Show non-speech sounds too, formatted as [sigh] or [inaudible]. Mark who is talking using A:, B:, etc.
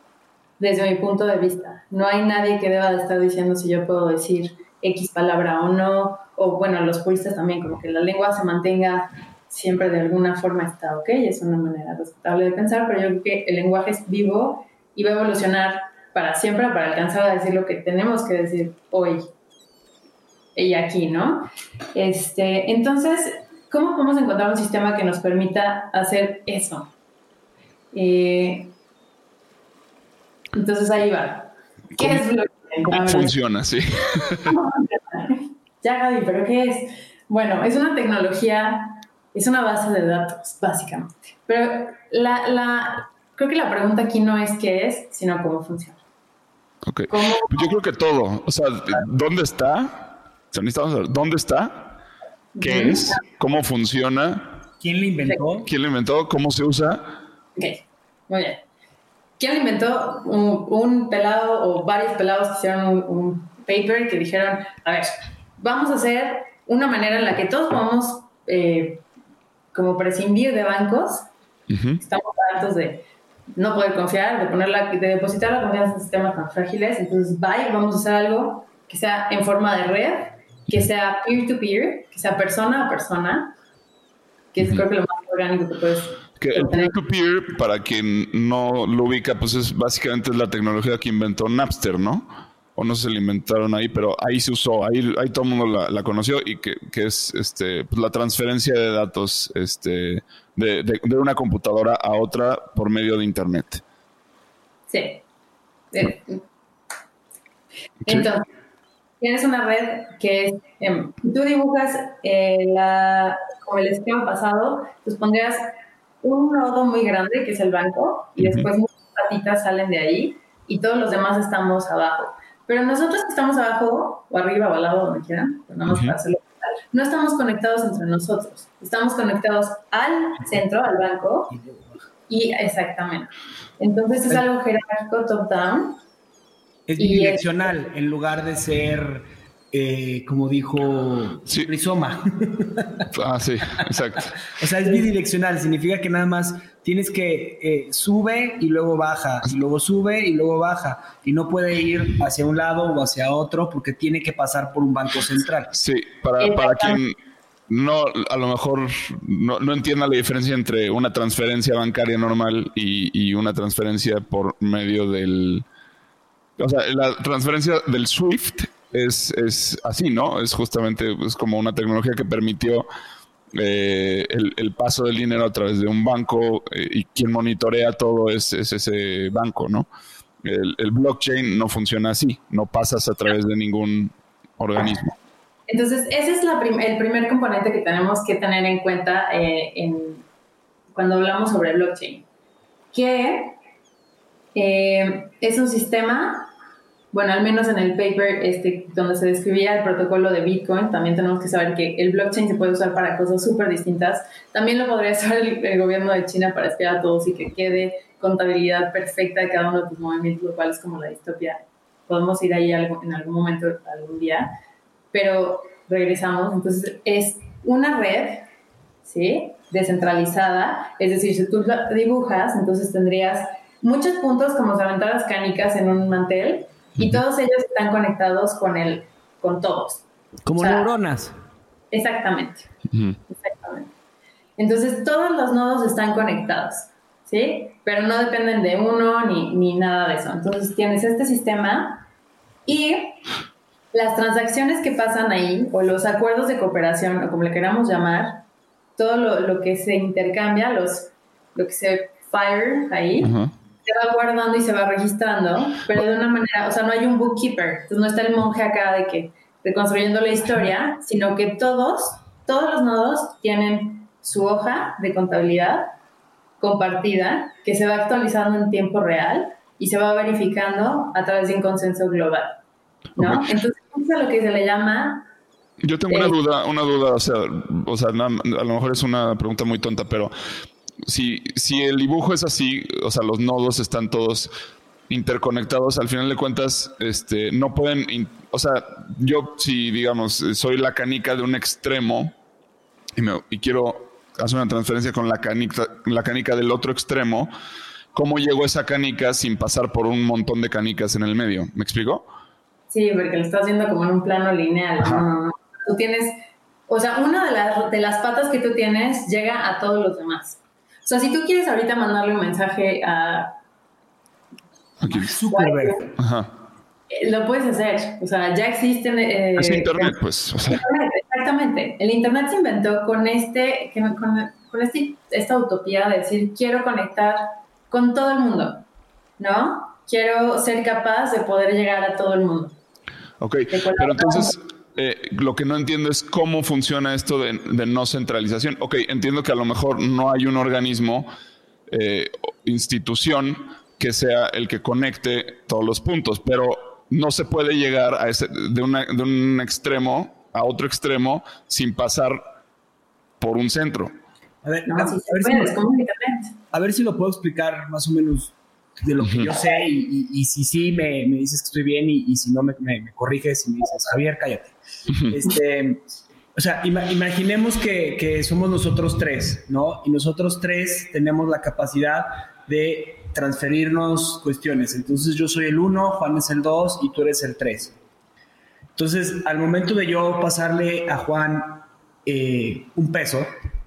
A: desde mi punto de vista. No hay nadie que deba de estar diciendo si yo puedo decir X palabra o no, o bueno, los puristas también, como que la lengua se mantenga siempre de alguna forma está ok, es una manera respetable de pensar, pero yo creo que el lenguaje es vivo y va a evolucionar para siempre para alcanzar a decir lo que tenemos que decir hoy y aquí, ¿no? Este, entonces, ¿cómo podemos encontrar un sistema que nos permita hacer eso? Eh, entonces ahí va. ¿Qué es blockchain?
B: Funciona, sí.
A: ya, Gaby, ¿pero qué es? Bueno, es una tecnología, es una base de datos, básicamente. Pero la, la, creo que la pregunta aquí no es qué es, sino cómo funciona.
B: Ok. Yo creo que todo. O sea, ¿dónde está? ¿Dónde está? ¿Qué es? ¿Cómo funciona?
C: ¿Quién lo inventó?
B: ¿Quién lo inventó? ¿Cómo se usa?
A: Ok, muy bien. ¿Quién lo inventó? Un, pelado o varios pelados que hicieron un, paper que dijeron, a ver, vamos a hacer una manera en la que todos podamos eh, como prescindir de bancos. Estamos hartos de no poder confiar, de, ponerla, de depositar la confianza en sistemas tan frágiles. Entonces, bye, vamos a hacer algo que sea en forma de red, que sea peer-to-peer, que sea persona a persona, que es creo que lo más orgánico que puedes
B: que el peer-to-peer, para quien no lo ubica, pues es básicamente la tecnología que inventó Napster, ¿no? O no la inventaron ahí, pero ahí se usó, ahí, ahí todo el mundo la, conoció y que, que es este, pues la transferencia de datos este, de, de, una computadora a otra por medio de Internet.
A: Sí. Eh, entonces, tienes una red que es, em, tú dibujas eh, la, como el esquema pasado, pues pondrías un nodo muy grande que es el banco y después muchas patitas salen de ahí y todos los demás estamos abajo. Pero nosotros que estamos abajo o arriba o al lado, donde quieran, pues no estamos conectados entre nosotros. Estamos conectados al centro, al banco y exactamente. Entonces es algo jerárquico top-down.
C: Es bidireccional en lugar de ser eh, como dijo, rizoma. [laughs]
B: Ah, sí, exacto. [laughs]
C: o sea, es bidireccional, significa que nada más tienes que eh, sube y luego baja, y luego sube y luego baja, y no puede ir hacia un lado o hacia otro porque tiene que pasar por un banco central.
B: Sí, para, para quien no, a lo mejor no, no, entienda la diferencia entre una transferencia bancaria normal y, y una transferencia por medio del... O sea, la transferencia del SWIFT es, es así, ¿no? Es justamente como una tecnología que permitió eh, el, paso del dinero a través de un banco eh, y quien monitorea todo es, ese banco, ¿no? El, blockchain no funciona así, no pasas a través de ningún organismo.
A: Entonces, ese es el primer componente que tenemos que tener en cuenta eh, cuando hablamos sobre blockchain, que es un sistema bueno, al menos en el paper este, donde se describía el protocolo de Bitcoin, también tenemos que saber que el blockchain se puede usar para cosas súper distintas. También lo podría usar el, gobierno de China para espiar a todos y que quede contabilidad perfecta de cada uno de tus movimientos, lo cual es como la distopia. Podemos ir ahí en algún momento, algún día, pero regresamos. Entonces, es una red, ¿sí? Descentralizada, es decir, si tú la dibujas, entonces tendrías muchos puntos como si aventaras canicas en un mantel y todos ellos están conectados con el, con todos.
C: Como neuronas.
A: Exactamente. Exactamente. Entonces todos los nodos están conectados, ¿sí? Pero no dependen de uno ni, ni nada de eso. Entonces tienes este sistema y las transacciones que pasan ahí, o los acuerdos de cooperación, o como le queramos llamar, todo lo, lo que se intercambia, los, lo que se fire ahí, se va guardando y se va registrando, pero de una manera, o sea, no hay un bookkeeper, entonces no está el monje acá de que reconstruyendo la historia, sino que todos, todos los nodos tienen su hoja de contabilidad compartida que se va actualizando en tiempo real y se va verificando a través de un consenso global, ¿no? Entonces, eso es lo que se le llama
B: yo tengo una eh, duda, una duda, o sea, o sea, a lo mejor es una pregunta muy tonta, pero si, si el dibujo es así, o sea, los nodos están todos interconectados, al final de cuentas, este, no pueden, o sea, yo si, digamos, soy la canica de un extremo y, me, y quiero hacer una transferencia con la canica, la canica del otro extremo, ¿cómo llegó esa canica sin pasar por un montón de canicas en el medio? ¿Me explico?
A: Sí, porque lo estás viendo como en un plano lineal. Tú tienes, o sea, una de las, de las patas que tú tienes llega a todos los demás. O sea, si tú quieres ahorita mandarle un mensaje a...
C: Zuckerberg. Ajá.
A: Eh, lo puedes hacer. O sea, ya existen...
B: Eh, es Internet, pues.
A: exactamente. El Internet se inventó con, este, con, con este, esta utopía de decir, quiero conectar con todo el mundo, ¿no? Quiero ser capaz de poder llegar a todo el mundo.
B: Ok, pero entonces eh, lo que no entiendo es cómo funciona esto de, no centralización. Ok, entiendo que a lo mejor no hay un organismo, eh, institución, que sea el que conecte todos los puntos, pero no se puede llegar a ese, de, de un extremo a otro extremo sin pasar por un centro.
C: A ver, a, ver si lo puedo explicar más o menos de lo que yo sé y, si sí me, dices que estoy bien y, si no me, corriges y me dices, Javier, cállate. Este, o sea, imaginemos que, que, somos nosotros tres, ¿no? Y nosotros tres tenemos la capacidad de transferirnos cuestiones. Entonces yo soy el uno, Juan es el dos y tú eres el tres. Entonces, al momento de yo pasarle a Juan eh, un peso,